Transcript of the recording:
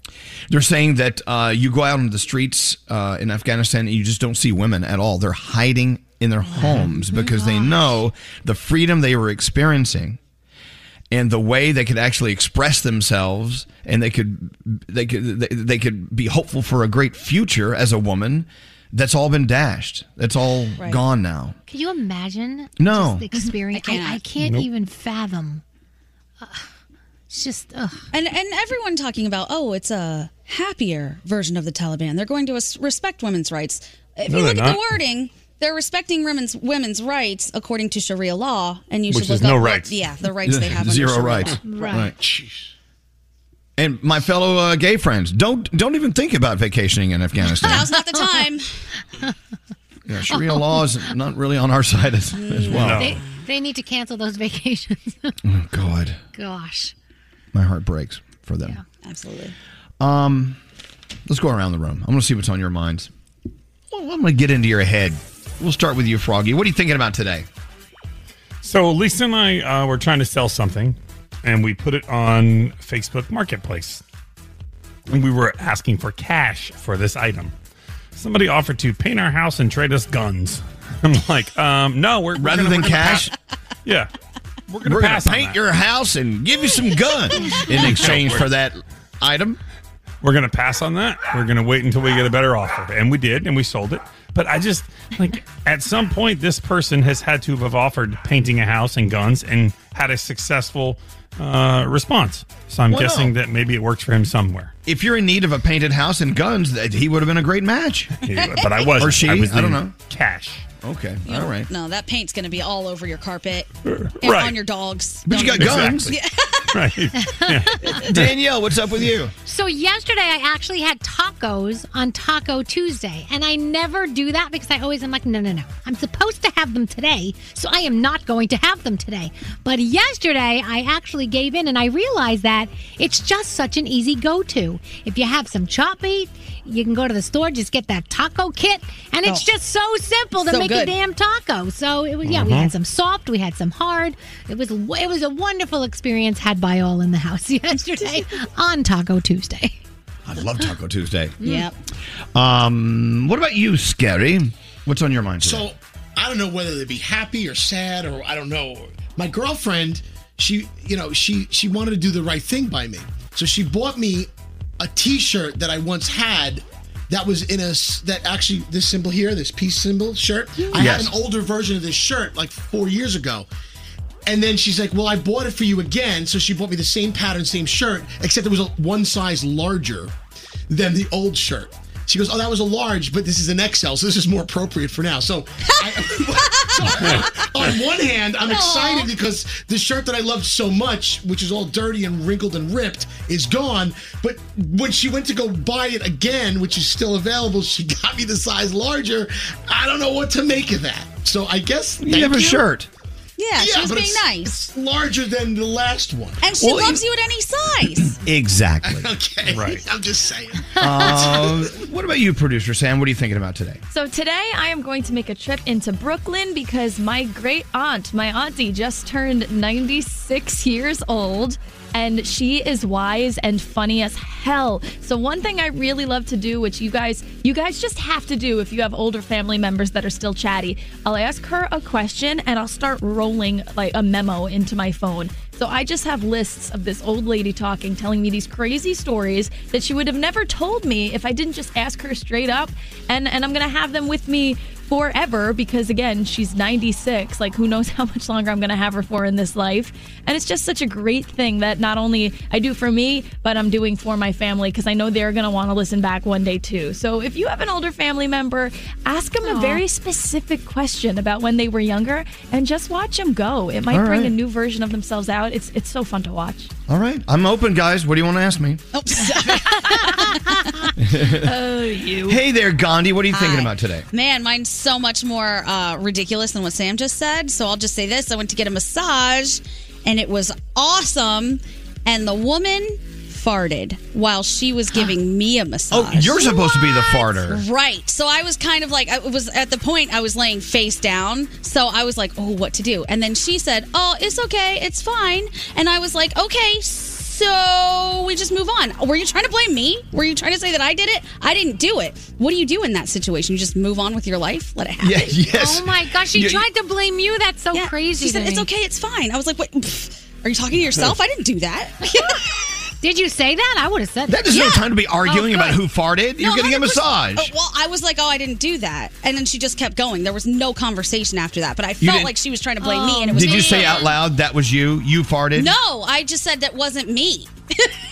They're saying that uh, you go out on the streets uh, in Afghanistan and you just don't see women at all. They're hiding in their homes because they know the freedom they were experiencing and the way they could actually express themselves and they could they could they, they could be hopeful for a great future as a woman that's all been dashed that's all Right. gone now Can you imagine? No. just the experience. I, I, can't Nope. even fathom. Ugh. it's just ugh. And and everyone talking about oh, it's a happier version of the Taliban. They're going to res- respect women's rights. If No, you they're look at not. the wording, they're respecting women's women's rights according to Sharia law, and you Which should is look no up what- rights. yeah, the rights they have. under zero Sharia rights law. and my fellow uh, gay friends don't don't even think about vacationing in afghanistan Now's not the time. Yeah, Sharia law is not really on our side as, as well. They, they need to cancel those vacations. Oh God, Gosh. my heart breaks for them. Absolutely. Um, let's go around the room. I'm going to see what's on your minds. Well, I'm going to get into your head. We'll start with you, Froggy. What are you thinking about today? So Lisa and I uh, were trying to sell something, and we put it on Facebook Marketplace. And we were asking for cash for this item. Somebody offered to paint our house and trade us guns. I'm like, um, no, we're we're Rather gonna- than we're gonna cash? pass- yeah, we're We're gonna pass on paint that. your house and give you some guns in exchange for that item. We're gonna pass on that. We're gonna wait until we get a better offer, and we did, and we sold it. But I just like at some point, this person has had to have offered painting a house and guns and had a successful uh, response. So I'm Why not? guessing that maybe it works for him somewhere. If you're in need of a painted house and guns, that he would have been a great match. but I wasn't. Or she? I was don't needing know. Cash. Okay. You know, All right. No, that paint's going to be all over your carpet, and Right. on your dogs. But you Don't got even- guns. Yeah. Danielle, what's up with you? So yesterday I actually had tacos on Taco Tuesday, and I never do that because I always am like, no, no, no. I'm supposed to have them today, so I am not going to have them today. But yesterday I actually gave in and I realized that it's just such an easy go-to. If you have some chopped meat, you can go to the store, just get that taco kit, and it's Oh. just so simple to So make a good. damn taco. So it was yeah, we Mhm. Uh-huh. had some soft, we had some hard. It was it was a wonderful experience had by all in the house yesterday on Taco Tuesday. I love Taco Tuesday. Mm. Mm. Yep. Um, what about you, Scary? What's on your mind? Today? So I don't know whether to be happy or sad or I don't know. My girlfriend, she you know she she wanted to do the right thing by me, so she bought me a T-shirt that I once had. That was in a s- that actually this symbol here, this peace symbol shirt. I had Yes. an older version of this shirt like four years ago. And then she's like, "Well, I bought it for you again." So she bought me the same pattern, same shirt, except it was a- one size larger than the old shirt. She goes, "Oh, that was a large, but this is an XL, so this is more appropriate for now." So, I, so on one hand, I'm excited because the shirt that I loved so much, which is all dirty and wrinkled and ripped, is gone. But when she went to go buy it again, which is still available, she got me the size larger. I don't know what to make of that. So I guess You have a shirt. Yeah, she was but being it's- nice. It's larger than the last one. And she loves you at any size. Exactly. okay. Right. I'm just saying. Um, what about you, producer Sam? What are you thinking about today? So today I am going to make a trip into Brooklyn because my great aunt, my auntie, just turned 96 years old. And she is wise and funny as hell. So one thing I really love to do, which you guys, you guys just have to do if you have older family members that are still chatty, I'll ask her a question and I'll start rolling like a memo into my phone. So I just have lists of this old lady talking, telling me these crazy stories that she would have never told me if I didn't just ask her straight up. And and I'm gonna have them with me forever because again, she's 96. Like who knows how much longer I'm gonna have her for in this life. And it's just such a great thing that not only I do for me, but I'm doing for my family because I know they're gonna want to listen back one day too. So if you have an older family member, ask them a Aw. very specific question about when they were younger, and just watch them go. It might All bring right. a new version of themselves out. It's it's so fun to watch. All right. I'm open, guys. What do you want to ask me? oh, you. Hey there, Gandhi. What are you thinking about today? Man, mine's so much more uh, ridiculous than what Sam just said. So I'll just say this: I went to get a massage, and it was awesome. And the woman farted while she was giving me a massage. Oh, you're supposed to be the farter. Right. So I was kind of like, I was at the point I was laying face down. So I was like, oh, what to do? And then she said, oh, it's okay. It's fine. And I was like, okay, so So we just move on. Were you trying to blame me? Were you trying to say that I did it? I didn't do it. What do you do in that situation? You just move on with your life? Let it happen. Yeah, yes. Oh my gosh, she Yeah. tried to blame you. That's so crazy. She said, it's okay, it's fine. I was like, what? Pfft, Are you talking to yourself? I didn't do that. Did you say that? Oh, I would have said That is no time to be arguing about who farted. You're Oh, No, getting a 100%. massage. Oh, well, I was like, oh, I didn't do that. And then she just kept going. There was no conversation after that, but I You felt didn't- like she was trying to blame me. And it was Did you say unfair. out loud that was you? You farted? No, I just said that wasn't me.